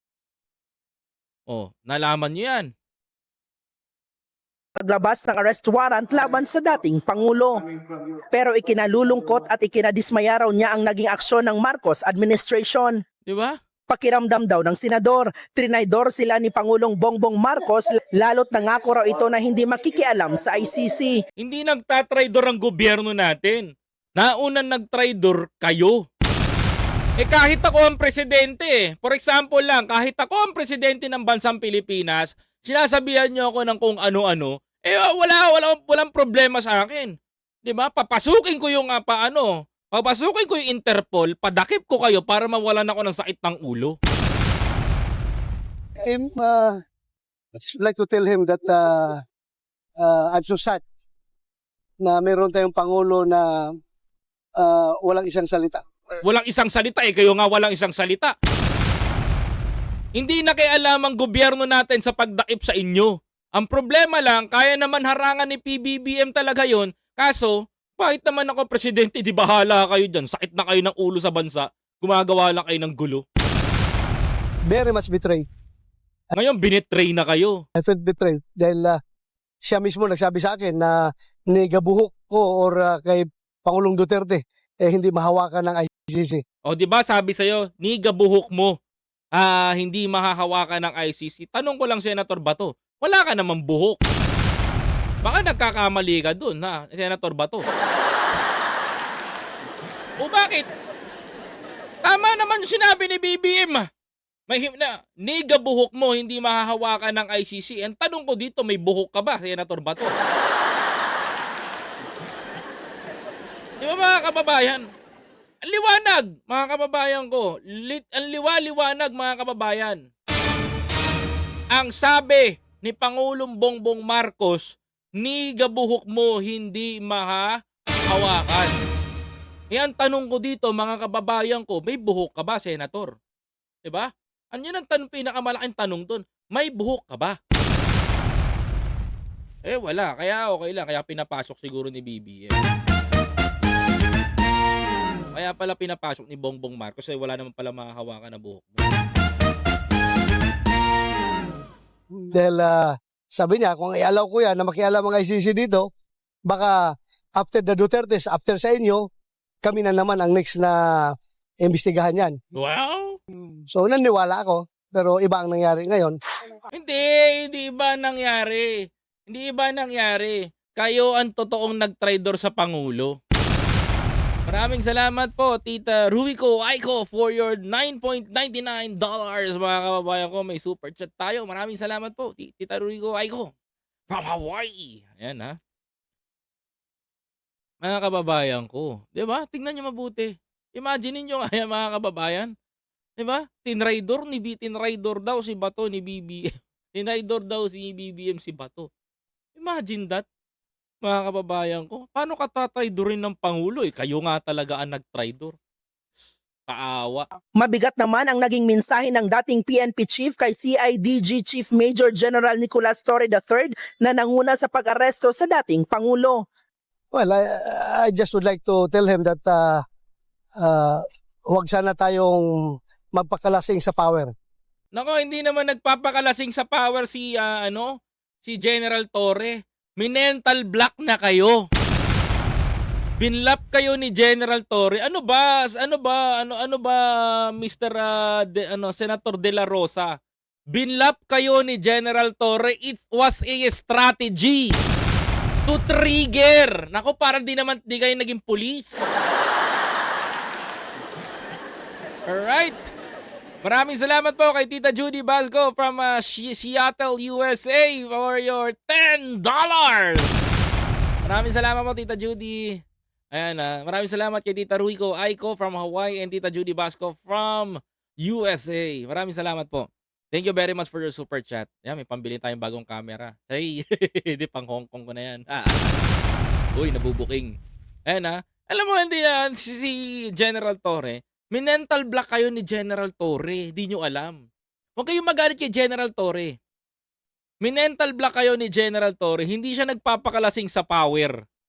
Oh, nalaman niyo yan. paglabas ng arrest warrant laban sa dating Pangulo. Pero ikinalulungkot at ikinadismaya raw niya ang naging aksyon ng Marcos administration. Di ba? Pakiramdam daw ng senador, trinaydor sila ni Pangulong Bongbong Marcos lalo't nangako raw ito na hindi makikialam sa ICC. Hindi nagtatraidor ang gobyerno natin. Naunang nagtraidor kayo. Eh kahit ako ang presidente eh. For example lang, kahit ako ang presidente ng bansang Pilipinas, sinasabihan niyo ako ng kung ano-ano, eh wala, wala, walang problema sa akin. 'Di ba? Papasukin ko yung uh, paano, papasukin ko yung Interpol, padakip ko kayo para mawalan ako ng sakit ng ulo. I'm, uh, I just like to tell him that uh, uh, I'm so sad na meron tayong Pangulo na uh, walang isang salita. Walang isang salita eh, kayo nga walang isang salita. Hindi na alam ang gobyerno natin sa pagdakip sa inyo. Ang problema lang, kaya naman harangan ni PBBM talaga yon. Kaso, bakit naman ako presidente, di bahala kayo dyan. Sakit na kayo ng ulo sa bansa. Gumagawa lang kayo ng gulo. Very much betrayed. Ngayon, binitray na kayo. I felt betrayed dahil uh, siya mismo nagsabi sa akin na nigabuhok ko or uh, kay Pangulong Duterte eh hindi mahawakan ng ICC. O di ba sabi sa'yo, niga buhok mo. Ah, hindi mahahawakan ng ICC. Tanong ko lang, Senator Bato, wala ka namang buhok. Baka nagkakamali ka dun, ha, Senator Bato. o bakit? Tama naman yung sinabi ni BBM. May na, niga buhok mo, hindi mahahawakan ng ICC. Ang tanong ko dito, may buhok ka ba, Senator Bato? Di ba mga kababayan? Ang liwanag, mga kababayan ko. Lit, ang liwa-liwanag, mga kababayan. Ang sabi ni Pangulong Bongbong Marcos, ni gabuhok mo hindi mahahawakan. Eh, ang tanong ko dito, mga kababayan ko, may buhok ka ba, Senator? 'Di ba? Ano yun ang tanong, pinakamalaking tanong doon? May buhok ka ba? Eh, wala. Kaya okay lang. Kaya pinapasok siguro ni BBM. Kaya pala pinapasok ni Bongbong Marcos eh wala naman pala mahahawakan na buhok. Dahil uh, sabi niya, kung ialaw ko yan na makialam ang ICC dito, baka after the Dutertes, after sa inyo, kami na naman ang next na imbestigahan yan. Wow! So naniwala ako, pero iba ang nangyari ngayon. Hindi, hindi iba nangyari. Hindi iba nangyari. Kayo ang totoong nag-traidor sa Pangulo. Maraming salamat po, Tita Ruico Aiko, for your $9.99 mga kababayan ko. May super chat tayo. Maraming salamat po, Ti- Tita Ruico Aiko. From Hawaii. Ayan ha. Mga kababayan ko. Di ba? Tingnan nyo mabuti. Imagine niyo nga mga kababayan. Di ba? Tinraidor ni B. Tinraidor daw si Bato ni BB. Tinaydor daw si BBM si Bato. Imagine that, mga kababayan ko. Paano ka tatraydorin ng Pangulo? Eh, kayo nga talaga ang nagtraydor. Kaawa. Mabigat naman ang naging mensahe ng dating PNP chief kay CIDG Chief Major General Nicolas Torre III na nanguna sa pag-aresto sa dating Pangulo. Well, I, I just would like to tell him that uh, uh, huwag sana tayong magpakalasing sa power. Nako, hindi naman nagpapakalasing sa power si ah, ano, si General Torre. Minental block na kayo. Binlap kayo ni General Torre. Ano ba? Ano ba? Ano ano ba Mr. ah, de, ano Senator De La Rosa? Binlap kayo ni General Torre. It was a strategy to trigger. Nako, parang di naman di kayo naging pulis. Alright. Maraming salamat po kay Tita Judy Basco from uh, Seattle, USA for your $10. Maraming salamat po Tita Judy. Ayan na. maraming salamat kay Tita Ruico Aiko from Hawaii and Tita Judy Basco from USA. Maraming salamat po. Thank you very much for your super chat. Yan, may pambili tayong bagong camera. Hey, di pang Hong Kong ko na yan. Ah. Uy, nabubuking. Ayan na. Alam mo, hindi yan, si, si General Torre, Minental block kayo ni General Torre. Di nyo alam. Huwag kayong magalit kay General Torre. Minental block kayo ni General Torre. Hindi siya nagpapakalasing sa power.